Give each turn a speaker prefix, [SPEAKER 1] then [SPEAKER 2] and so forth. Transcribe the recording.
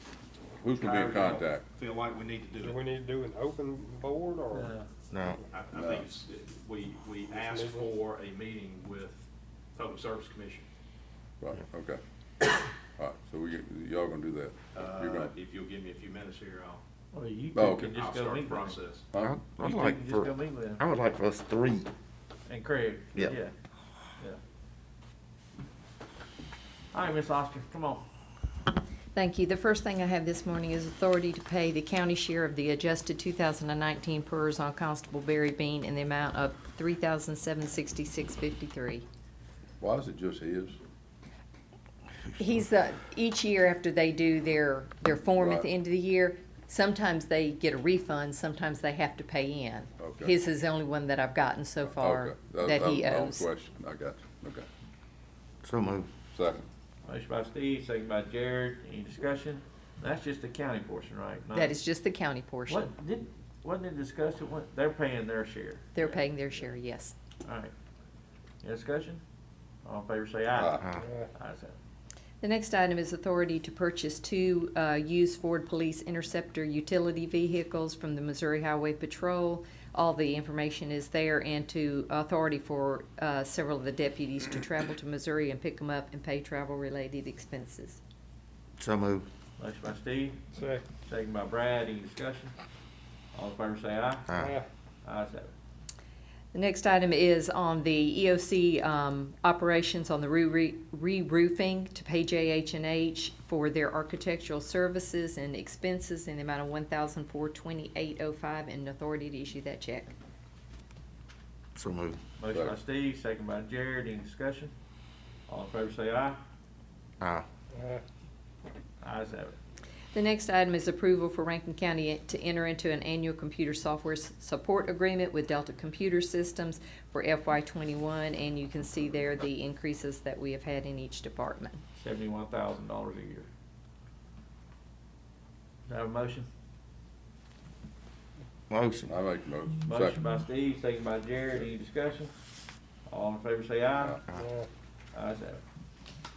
[SPEAKER 1] who's gonna be in
[SPEAKER 2] However y'all
[SPEAKER 1] contact?
[SPEAKER 2] Feel like we need to do
[SPEAKER 3] Do
[SPEAKER 2] it.
[SPEAKER 3] we need to do an open board
[SPEAKER 4] Uh,
[SPEAKER 3] or?
[SPEAKER 5] No,
[SPEAKER 2] I, I think it's, it- we, we asked for a meeting with Public Service Commission.
[SPEAKER 1] Right, okay. All right, so we, y'all gonna do that? You're
[SPEAKER 2] Uh,
[SPEAKER 1] gonna-
[SPEAKER 2] if you'll give me a few minutes here, I'll,
[SPEAKER 4] Or you
[SPEAKER 1] Oh,
[SPEAKER 4] two
[SPEAKER 1] okay.
[SPEAKER 4] can just
[SPEAKER 2] I'll
[SPEAKER 4] go
[SPEAKER 2] start the
[SPEAKER 4] meet with him.
[SPEAKER 2] process.
[SPEAKER 5] I-
[SPEAKER 4] You
[SPEAKER 5] I'd
[SPEAKER 4] two
[SPEAKER 5] like
[SPEAKER 4] can Just go
[SPEAKER 5] for,
[SPEAKER 4] meet with him.
[SPEAKER 5] I would like for us three,
[SPEAKER 4] And Craig.
[SPEAKER 5] Yeah.
[SPEAKER 4] Yeah. Yeah. All right, Miss Oster, come on.
[SPEAKER 6] Thank you. The first thing I have this morning is authority to pay the county share of the adjusted 2019 PERS on Constable Barry Bean in the amount of 3766
[SPEAKER 1] Why is it just his?
[SPEAKER 6] He's, uh, each year after they do their, their form at the
[SPEAKER 1] Right.
[SPEAKER 6] end of the year, sometimes they get a refund, sometimes they have to pay in.
[SPEAKER 1] Okay.
[SPEAKER 6] His is the only one that I've gotten so far
[SPEAKER 1] Okay,
[SPEAKER 6] that
[SPEAKER 1] was
[SPEAKER 6] he
[SPEAKER 1] my own
[SPEAKER 6] owes.
[SPEAKER 1] Question, I got you, okay.
[SPEAKER 5] so move.
[SPEAKER 1] Second,
[SPEAKER 4] Motion by Steve, second by Jared. Any discussion? That's just the county portion, right? Not-
[SPEAKER 6] That is just the county portion.
[SPEAKER 4] What, did, wasn't it discussed, at what, they're paying their share?
[SPEAKER 6] They're paying their share, yes.
[SPEAKER 4] All right. Any discussion? All in favor, say aye.
[SPEAKER 1] aye,
[SPEAKER 3] Uh,
[SPEAKER 4] Ayes have it.
[SPEAKER 6] The next item is authority to purchase two uh, used Ford Police Interceptor utility vehicles from the Missouri Highway Patrol. All the information is there and to authority for uh, several of the deputies to travel to Missouri and pick them up and pay travel-related expenses.
[SPEAKER 5] So move.
[SPEAKER 4] Motion by Steve,
[SPEAKER 3] Say,
[SPEAKER 4] second by Brad. Any discussion? All in favor, say aye.
[SPEAKER 3] ah,
[SPEAKER 5] Aye.
[SPEAKER 4] Ayes have it.
[SPEAKER 6] The next item is on the EOC um, operations on the re- re- re-roofing to pay jh and H for their architectural services and expenses in the amount of one thousand four twenty-eight oh five and authority to issue that check.
[SPEAKER 5] So move.
[SPEAKER 4] Motion by Steve, second by Jared. Any discussion? All in favor, say aye.
[SPEAKER 5] Aye.
[SPEAKER 3] aye,
[SPEAKER 4] Ayes have it.
[SPEAKER 6] The next item is approval for Rankin County to enter into an annual computer software s- support agreement with Delta Computer Systems for FY twenty-one, and you can see there the increases that we have had in each department.
[SPEAKER 4] Seventy-one thousand dollars a year. Do I have a motion?
[SPEAKER 5] Motion.
[SPEAKER 1] I make the motion.
[SPEAKER 4] Motion
[SPEAKER 1] Second.
[SPEAKER 4] by Steve, second by Jared. Any discussion? All in favor, say aye.
[SPEAKER 3] aye,
[SPEAKER 4] Ayes have it.